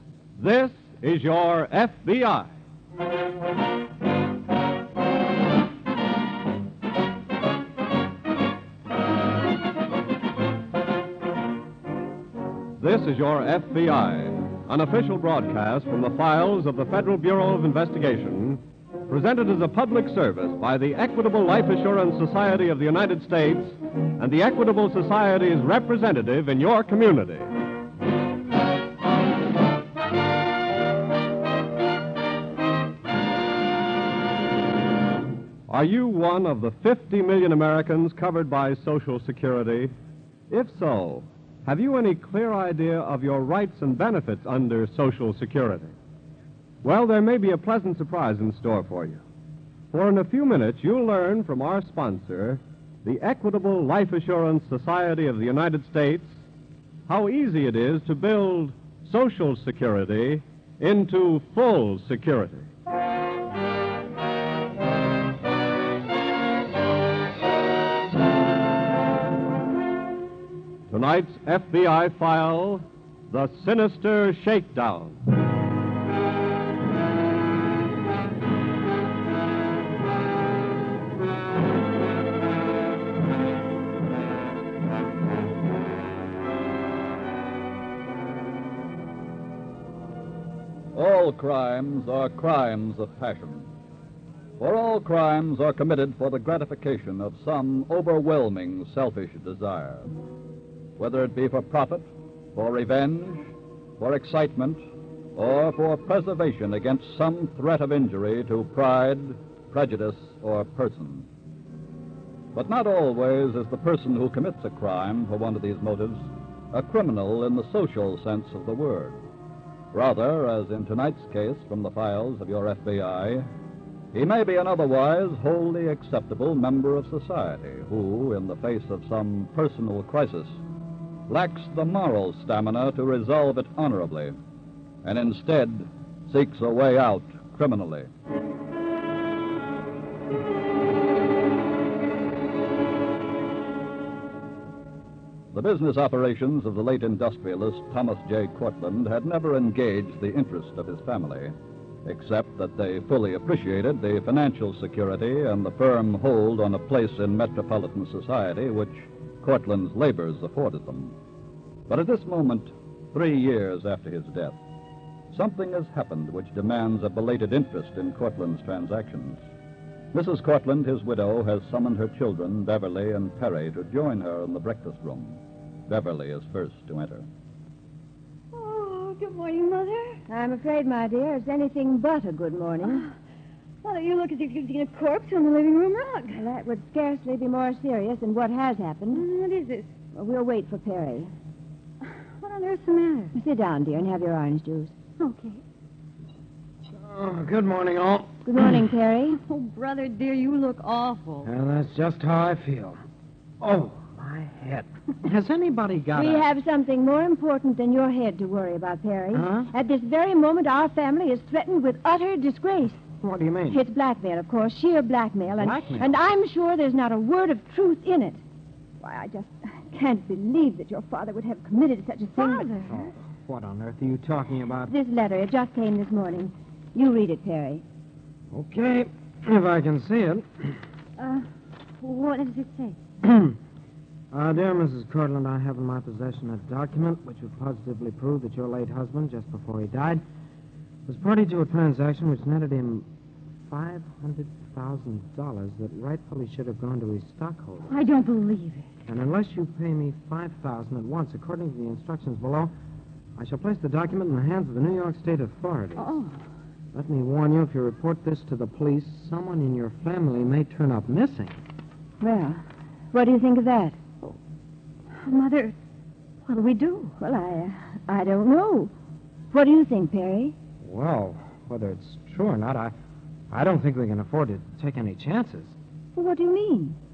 This is Your FBI. This is Your FBI, an official broadcast from the files of the Federal Bureau of Investigation, presented as a public service by the Equitable Life Assurance Society of the United States and the Equitable Society's representative in your community. Are you one of the 50 million Americans covered by Social Security? If so, have you any clear idea of your rights and benefits under Social Security? Well, there may be a pleasant surprise in store for you. For in a few minutes, you'll learn from our sponsor, the Equitable Life Assurance Society of the United States, how easy it is to build Social Security into full security. Tonight's FBI file The Sinister Shakedown. All crimes are crimes of passion. For all crimes are committed for the gratification of some overwhelming selfish desire. Whether it be for profit, for revenge, for excitement, or for preservation against some threat of injury to pride, prejudice, or person. But not always is the person who commits a crime for one of these motives a criminal in the social sense of the word. Rather, as in tonight's case from the files of your FBI, he may be an otherwise wholly acceptable member of society who, in the face of some personal crisis, lacks the moral stamina to resolve it honorably and instead seeks a way out criminally. The business operations of the late industrialist Thomas J. Cortland had never engaged the interest of his family, except that they fully appreciated the financial security and the firm hold on a place in metropolitan society which Cortland's labors afforded them. But at this moment, three years after his death, something has happened which demands a belated interest in Cortland's transactions. Mrs. Cortland, his widow, has summoned her children, Beverly and Perry, to join her in the breakfast room. Beverly is first to enter. Oh, good morning, Mother. I'm afraid, my dear, it's anything but a good morning. Ah, Mother, you look as if you'd seen a corpse on the living room rug. Well, that would scarcely be more serious than what has happened. Mm, What is this? Well, we'll wait for Perry. What on earth's the matter? Sit down, dear, and have your orange juice. Okay. Oh, good morning, all. Good morning, Perry. Oh, brother dear, you look awful. Well, that's just how I feel. Oh, my head. Has anybody got We a... have something more important than your head to worry about, Perry. Huh? At this very moment, our family is threatened with utter disgrace. What do you mean? It's blackmail, of course, sheer blackmail. And, Blackmail? And I'm sure there's not a word of truth in it. Why, I just can't believe that your father would have committed such a thing. Father. Oh, what on earth are you talking about? This letter, it just came this morning. You read it, Perry. Okay, if I can see it. Uh, what does it say? Uh, dear Mrs. Cortland, I have in my possession a document which would positively prove that your late husband, just before he died, was party to a transaction which netted him $500,000 that rightfully should have gone to his stockholders. I don't believe it. And unless you pay me five thousand at once, according to the instructions below, I shall place the document in the hands of the New York State authorities. Oh, Let me warn you, if you report this to the police, someone in your family may turn up missing. Well, what do you think of that? Oh, Mother, what'll we do? Well, I, uh, I don't know. What do you think, Perry? Well, whether it's true or not, I, I don't think we can afford to take any chances. Well, what do you mean?